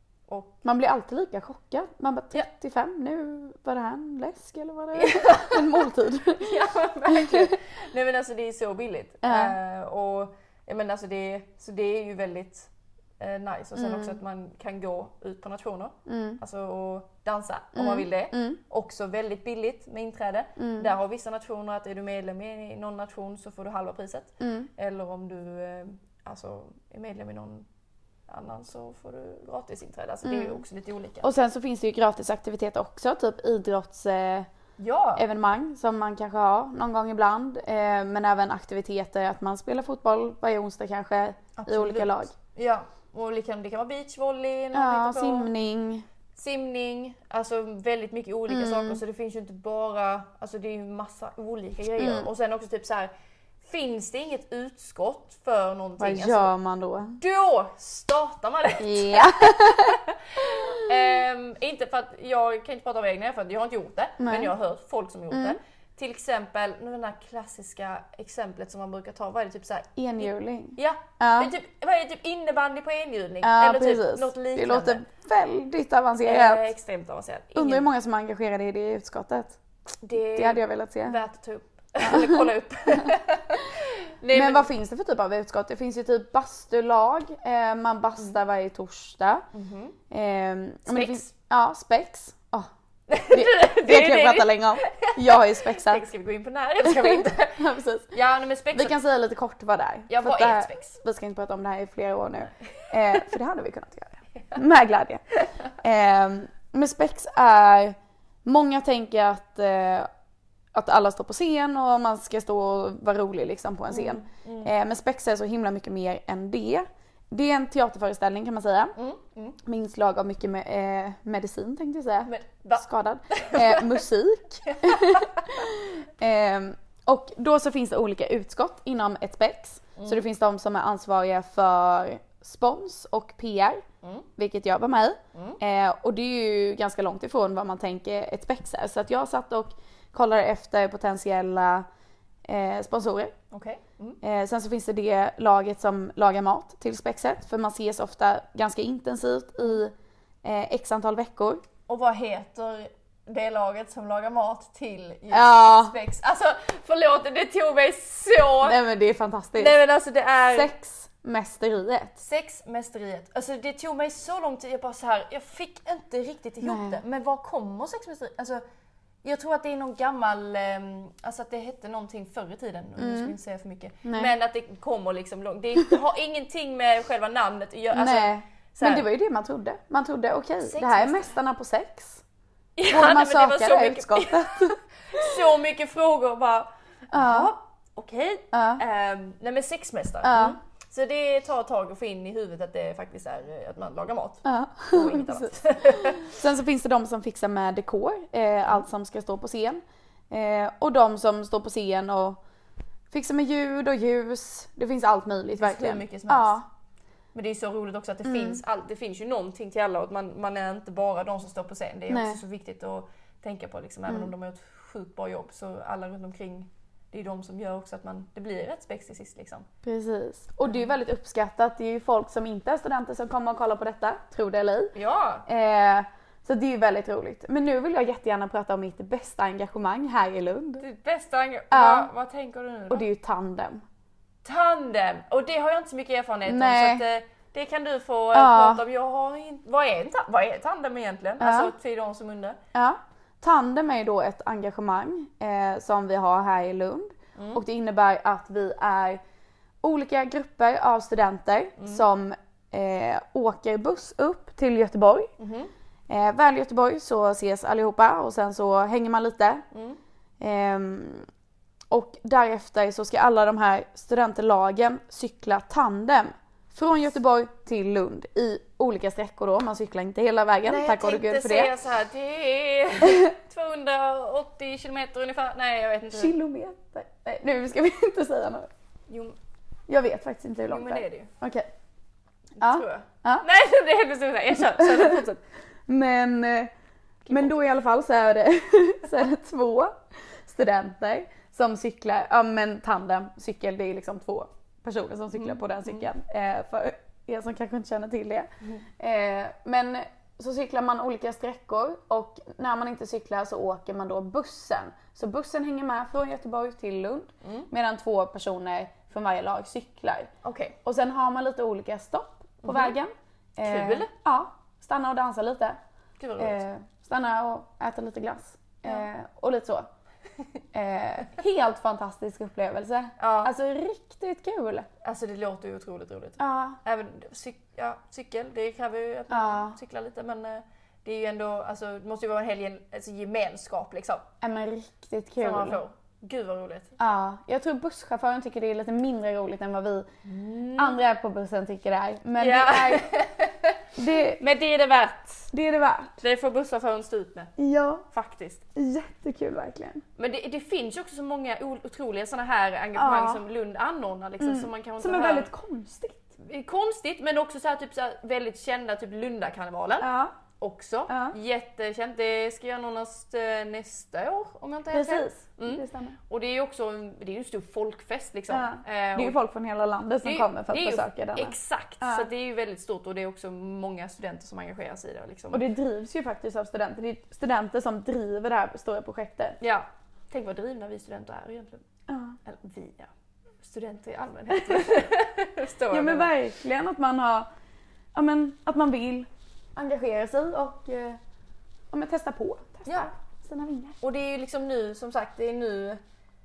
Och Man blir alltid lika chockad. Man bara Ja. 35, nu var det här en läsk eller var det en måltid? Ja men verkligen. Nej men alltså det är så billigt. Ja. Eh, och, ja, men alltså det, så det är ju väldigt eh, nice. Och sen Mm. också att man kan gå ut på nationer. Alltså och dansa om Mm. man vill det. Också väldigt billigt med inträde. Där har vissa nationer att är du medlem i någon nation så får du halva priset. Mm. Eller om du eh, alltså, är medlem i någon annan så får du gratis inträde. Alltså det är ju Mm. också lite olika. Och sen så finns det ju gratisaktiviteter också, typ idrottsevenemang ja! som man kanske har någon gång ibland. Eh, Men även aktiviteter, att man spelar fotboll varje onsdag kanske i Absolut. olika lag. ja. Och det kan, det kan vara beachvolley. när man Ja, hittar på. simning. simning, alltså väldigt mycket olika Mm. saker så det finns ju inte bara, alltså det är ju massa olika grejer. Mm. Och sen också typ så här finns det inget utskott för någonting, Vad alltså, gör man då? då startar man det! Ja, Ehm, inte för att, jag kan inte prata av egna erfarenheter, jag har inte gjort det, men jag har hört folk som gjort Mm. det. Till exempel, nu det här klassiska exemplet som man brukar ta, vad är det typ så här, enhjuling. ja, Ja. Det är typ, vad är det, typ innebandy på enhjulning? Ja, Eller typ precis. något liknande. det låter väldigt Eh, avancerat. extremt avancerat. Undrar hur Ingen- många som är engagerade i det i utskottet. det, Det hade jag velat se. värt att ta upp. Eller kolla upp. Nej, Men vad finns det för typ av utskott? Det finns ju typ bastulag, eh, man bastar varje torsdag. Eh, men det Mm. Mhm. Spex. finns- ja, spex. Åh, det, det är kan det. jag prata länge om. Jag är ju spexad. Tänk, ska vi gå in på när eller ska vi inte? Ja, precis. Ja, nej, men Vi spex... kan säga lite kort vad det är. Ja, För att vad det är här- ett spex? Vi ska inte prata om det här i flera år nu. Eh, för det hade vi kunnat göra. Med glädje. Eh, men spex är, många tänker att, eh, att alla står på scen och man ska stå och vara rolig liksom på en scen. Mm, Eh, men spex är så himla mycket mer än det. Det är en teaterföreställning kan man säga. Mm, mm. Med inslag av mycket me- eh, medicin tänkte jag säga Men, va? skadad. Eh, musik. eh, och då så finns det olika utskott inom ett spex. Så det finns de som är ansvariga för spons och PR, vilket jag var med i. Eh, och det är ju ganska långt ifrån vad man tänker ett spex är. Så att jag satt och kollade efter potentiella eh, sponsorer. Okej. Mm. Eh, sen så finns det det laget som lagar mat till spexet, för man ses ofta ganska intensivt i eh, x antal veckor. Och vad heter det laget som lagar mat till just Ja. spex? Alltså förlåt, det tog mig så... Nej, Nej men det är fantastiskt. men alltså det är... Sexmästeriet. Sexmästeriet, alltså det tog mig så lång tid, jag bara så här, jag fick inte riktigt ihop Nej. det. Men var kommer sexmästeriet? Alltså, jag tror att det är någon gammal, ehm, alltså att det hette någonting förr i tiden, nu Mm. ska jag inte säga för mycket. Men att det kommer liksom långt, det, är- det har ingenting med själva namnet att göra. Alltså, Nej. så här- Men det var ju det man trodde. Man trodde okej, det här är Sexmästare. mästarna på sex. Ja, Borde man nej, men det var söka så det här mycket- utskottet? så mycket frågor och bara, ja, okej. Ja. Ehm, nej men sexmästare. Ja. Mm. Så det tar ett tag att få in i huvudet att det faktiskt är eh, att man lagar mat Ja. och inget annat. Sen så finns det de som fixar med dekor, eh, allt som ska stå på scen. Eh, och de som står på scen och fixar med ljud och ljus. Det finns allt möjligt finns hur verkligen. mycket som ja. helst. Men det är så roligt också att det, Mm. finns, all, det finns ju någonting till alla och att man, man är inte bara de som står på scen. Det är Nej. Mm. också så viktigt att tänka på liksom, även om de har ett sjukt bra jobb så alla runt omkring det är de som gör också att man, det blir rätt spex till sist liksom. Precis. Och det är ju Mm. väldigt uppskattat. Det är ju folk som inte är studenter som kommer och kollar på detta, tro det eller ej. Ja! Eh, så det är ju väldigt roligt. Men nu vill jag jättegärna prata om mitt bästa engagemang här i Lund. Ditt bästa enga- Ja. vad, vad tänker du nu då? Och det är ju Tandem. Tandem! Och det har jag inte så mycket erfarenhet Nej. om så att, eh, det kan du få eh, Ja. prata om. Jag har inte, vad, är en ta- vad är tandem egentligen? Ja. Alltså till de som undrar. Ja. Tandem är ju då ett engagemang eh, som vi har här i Lund. Och det innebär att vi är olika grupper av studenter som eh, åker buss upp till Göteborg. Eh, väl i Göteborg så ses allihopa och sen så hänger man lite. Mm. Ehm, och därefter så ska alla de här studentlagen cykla tandem från Göteborg till Lund i olika sträckor då. Man cyklar inte hela vägen, tack och jag gud för tänkte det. säga så här, det är 280 kilometer ungefär. Nej jag vet inte. Kilometer? Nej, nu ska vi inte säga något. Jo, Jag vet faktiskt inte hur jo långt men det är är. det ju. Okej. Ja. Ja. Tror jag. Ja. Nej det är helt bestämt såhär, jag kör. kör. fortsätt. Men, eh, men då i alla fall så är det, så är det två studenter som cyklar, ja men tandem, cykel, det är liksom två personer som cyklar på den cykeln. Eh, för er som kanske inte känner till det. Eh, men så cyklar man olika sträckor och när man inte cyklar så åker man då bussen. Så bussen hänger med från Göteborg till Lund Mm. medan två personer från varje lag cyklar. Okej. Och sen har man lite olika stopp på vägen. Eh, Kul. ja, stanna och dansa lite. Gud vad roligt. Eh, stanna och äta lite glass. Eh, och lite så. Eh, helt fantastisk upplevelse. Ja. Alltså riktigt kul. Alltså det låter ju otroligt roligt. Ja, Även cyk, ja, cykel, det kräver ju att man ja. cyklar lite men eh, det är ju ändå, alltså det måste ju vara en hel alltså, gemenskap liksom. Äh, men riktigt Som man kul. får. Gud vad roligt. Ja, jag tror busschauffören tycker det är lite mindre roligt än vad vi andra på bussen tycker det är. Men Ja. det, är, det, Men det är det värt. det är det värt. Det får busschauffören stå ut med, Ja, faktiskt. jättekul verkligen. Men det, det finns ju också så många o- otroliga sådana här engagemang Ja. Mm. som Lund anordnar liksom, som man kanske Som inte är hör. väldigt konstigt. Konstigt men också så här, typ, så här, väldigt kända, typ Lundakarnevalen Ja, också. Ja. Jättekänt. Det ska jag anordnas eh, nästa år om jag inte helt fel. precis. Mm. Det stämmer. Och det är ju också en, det är ju en stor folkfest liksom. Ja. Det Eh, är ju och- folk från hela landet som det är ju- kommer för det är att ju- besöka denna. Exakt, Ja. så det är ju väldigt stort och det är också många studenter som engagerar sig i det. Liksom. Och det drivs ju faktiskt av studenter. Det är studenter som driver det här stora projektet. Ja. Tänk vad drivna vi studenter är egentligen. Ja, Eller vi ja. Studenter i allmänhet. Förstår ja du? men verkligen att man har, ja men att man vill engagera sig och eh, ja, men testa på. Testa Ja. sina vingar. Och det är ju liksom nu, som sagt, det är nu